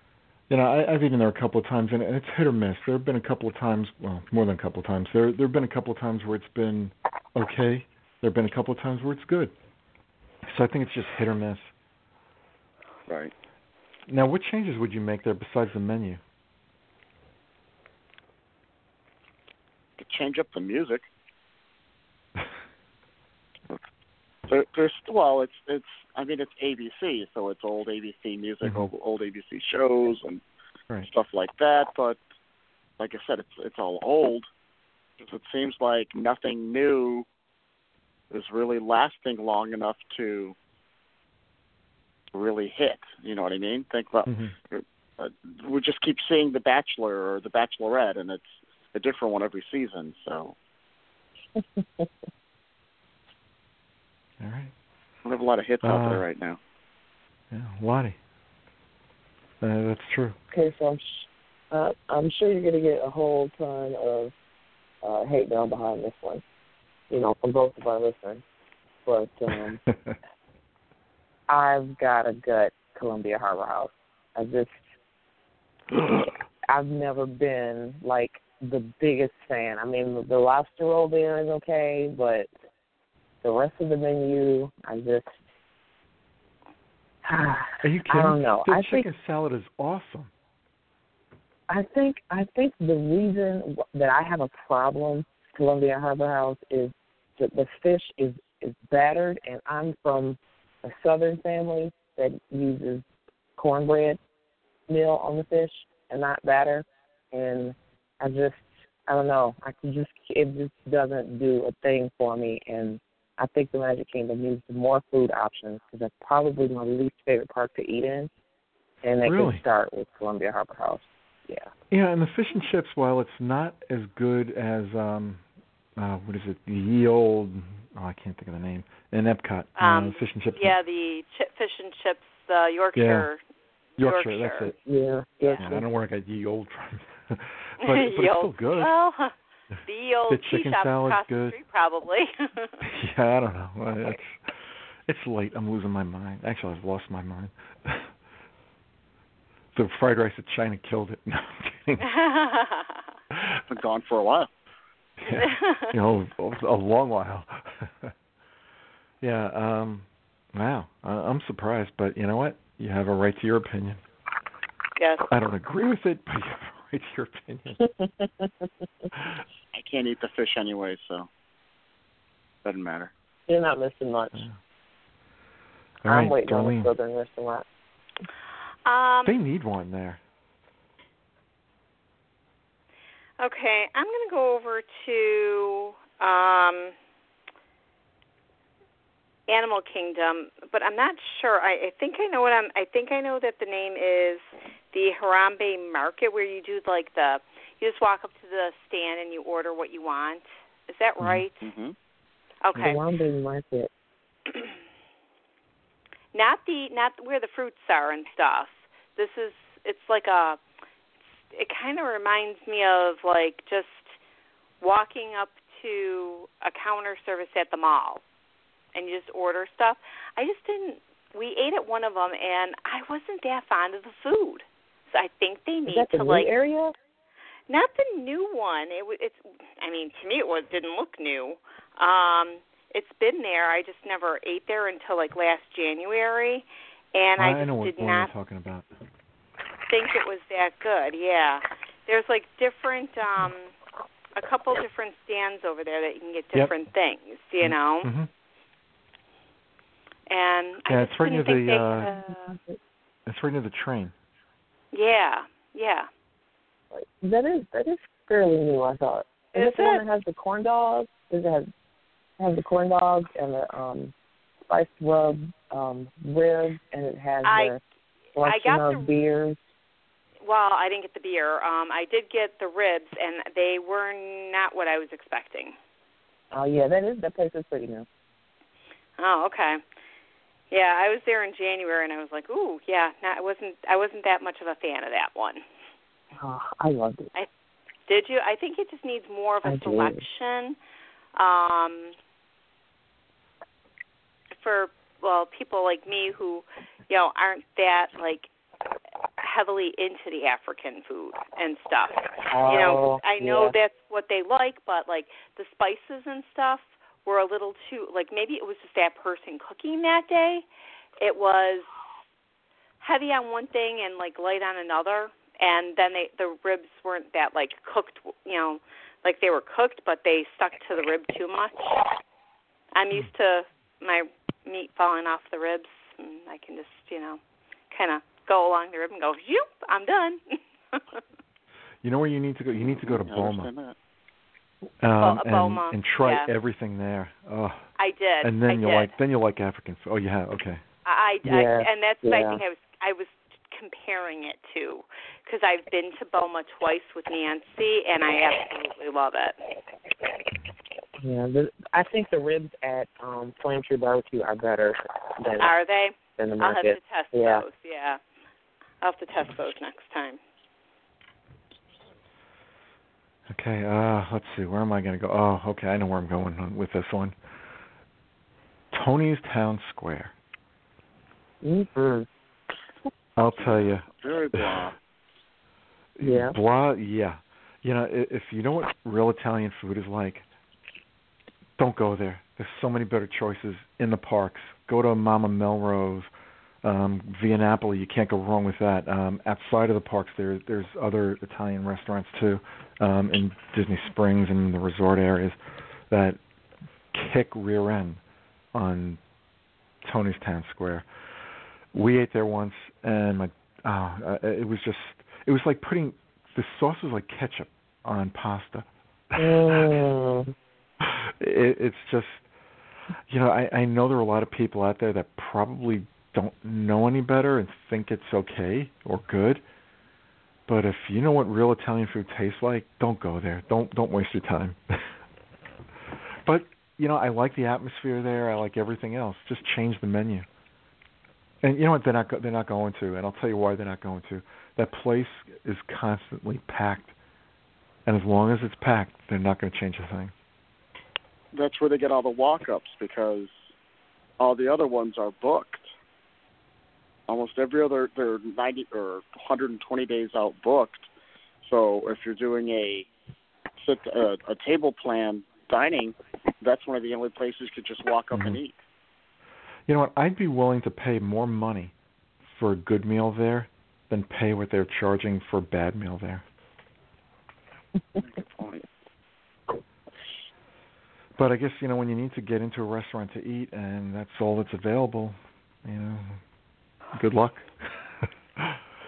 You know, I, I've eaten there a couple of times, and it's hit or miss. There have been a couple of times, well, more than a couple of times. There, there have been a couple of times where it's been okay. There have been a couple of times where it's good. So I think it's just hit or miss. Right. Now, what changes would you make there besides the menu? Could change up the music. There, there's well, it's it's. I mean, it's ABC, so it's old ABC music, Mhm. old, old ABC shows, and Right. stuff like that. But like I said, it's it's all old. 'Cause it seems like nothing new is really lasting long enough to really hit. You know what I mean? Think about Mhm. uh, we just keep seeing The Bachelor or The Bachelorette, and it's a different one every season. So All right. we have a lot of hits out Uh, there right now. Yeah, Lottie. Uh, that's true. Okay, so I'm, sh- uh, I'm sure you're going to get a whole ton of uh, hate mail behind this one, you know, from both of our listeners. But um, I've got a gut Columbia Harbor House. I just, I've never been like the biggest fan. I mean, the lobster roll there is okay, but the rest of the menu, I just, Are you kidding? I don't know. Their I think chicken salad is awesome. I think I think the reason wh- that I have a problem Columbia Harbor House is that the fish is is battered, and I'm from a southern family that uses cornbread meal on the fish and not batter, and I just I don't know. I can just it just doesn't do a thing for me, and I think the Magic Kingdom needs more food options because that's probably my least favorite park to eat in, and that Really? can start with Columbia Harbor House. Yeah. Yeah, and the fish and chips, while it's not as good as um uh what is it, the ye old oh I can't think of the name. In Epcot. uh, Um, fish and chips. in Yeah, the chi- fish and chips, uh, Yorkshire. Yorkshire, Yorkshire. that's it. Yeah, Yeah. Yeah, that's I it. don't know where I got ye old from. but but it's Yo. still good. Ah. Well, the old The tea chicken shop salad's across the good. street, probably. yeah, I don't know. Uh, It's it's late. I'm losing my mind. Actually I've lost my mind. the fried rice at China killed it. No, I'm kidding. Been gone for a while. Yeah. you know, a a long while. yeah. Um, wow. I, I'm surprised, but you know what? You have a right to your opinion. yes. I don't agree with it, but you have a right to your opinion. I can't eat the fish anyway, so doesn't matter. You're not missing much. All I'm right, waiting Darlene. on the Southern restaurant. Um, They need one there. Okay, I'm going to go over to um, Animal Kingdom, but I'm not sure. I, I think I know what I'm. I think I know that the name is the Harambe Market, where you do like the. You just walk up to the stand and you order what you want. Is that Mhm. right? hmm Okay. The Wambi Market. not the not where the fruits are and stuff. This is it's like a it kind of reminds me of like just walking up to a counter service at the mall and you just order stuff. I just didn't we ate at one of them and I wasn't that fond of the food. So I think they Is need that the to new like area? not the new one. It wa- it's I mean to me it was didn't look new. Um it's been there. I just never ate there until like last January and I, I just know what did one not you're talking about. think it was that good. Yeah. There's like different um a couple different stands over there that you can get Yep. different things, you know. hmm And I Yeah, just it's right near didn't think the, uh, they had a- It's right near the train. Yeah, yeah. Like, that is that is fairly new, I thought. Is Is it the one it? that has the corn dogs? Does it have has the corn dogs and the um spiced rub um ribs and it has I- the selection got of the- beers. Well, I didn't get the beer. Um, I did get the ribs, and they were not what I was expecting. Oh yeah, that is that place is pretty new. Oh, okay. Yeah, I was there in January, and I was like, "Ooh, yeah." Not, I wasn't. I wasn't that much of a fan of that one. Oh, I loved it. Did you? I think it just needs more of a I do. selection um, for well people like me who you know aren't that like heavily into the African food and stuff. you know, Oh, I know yeah. that's what they like, but like the spices and stuff were a little too like maybe it was just that person cooking that day. It was heavy on one thing and like light on another, and then they the ribs weren't that like cooked, you know, like they were cooked, but they stuck to the rib too much. I'm used to my meat falling off the ribs, and I can just you know kind of go along the rib and go, "Yoop, I'm done." You know where you need to go? You need to go to I Boma. understand that. Um, uh, and, Boma, and try yeah. everything there. Oh, I did. and then I you'll did. like then you'll like African food. Oh, you have okay. I, I- Yeah, and that's what I yeah. think I was I was comparing it to because I've been to Boma twice with Nancy and I absolutely love it. Yeah, the, I think the ribs at um Flame Tree Barbecue are better than Are they? than the I'll have market. to test Yeah. those. Yeah, I'll have to test those next time. Okay, uh, let's see. Where am I going to go? Oh, okay. I know where I'm going on- with this one. Tony's Town Square. Mm-hmm. I'll tell you. Very blah. Yeah. Blah, yeah. You know, i- if you know what real Italian food is like, don't go there. There's so many better choices in the parks. Go to Mama Melrose, um, Via Napoli. You can't go wrong with that. Um, outside of the parks, there there's other Italian restaurants too, um, in Disney Springs and the resort areas that kick rear end on Tony's Town Square. We ate there once, and my oh, uh, it was just it was like putting the sauce was like ketchup on pasta. Mm. it, it's just you know I, I know there are a lot of people out there that probably don't know any better and think it's okay or good but if you know what real italian food tastes like don't go there don't don't waste your time but you know i like the atmosphere there i like everything else just change the menu and you know what they're not go- they're not going to and i'll tell you why they're not going to that place is constantly packed and as long as it's packed they're not going to change a thing That's where they get all the walk-ups because all the other ones are booked. Almost every other they're 90 or 120 days out booked. So if you're doing a sit a, a table plan dining, that's one of the only places you could just walk up and Mhm. eat. You know what? I'd be willing to pay more money for a good meal there than pay what they're charging for a bad meal there. Good point. But I guess you know when you need to get into a restaurant to eat and that's all that's available, you know, good luck.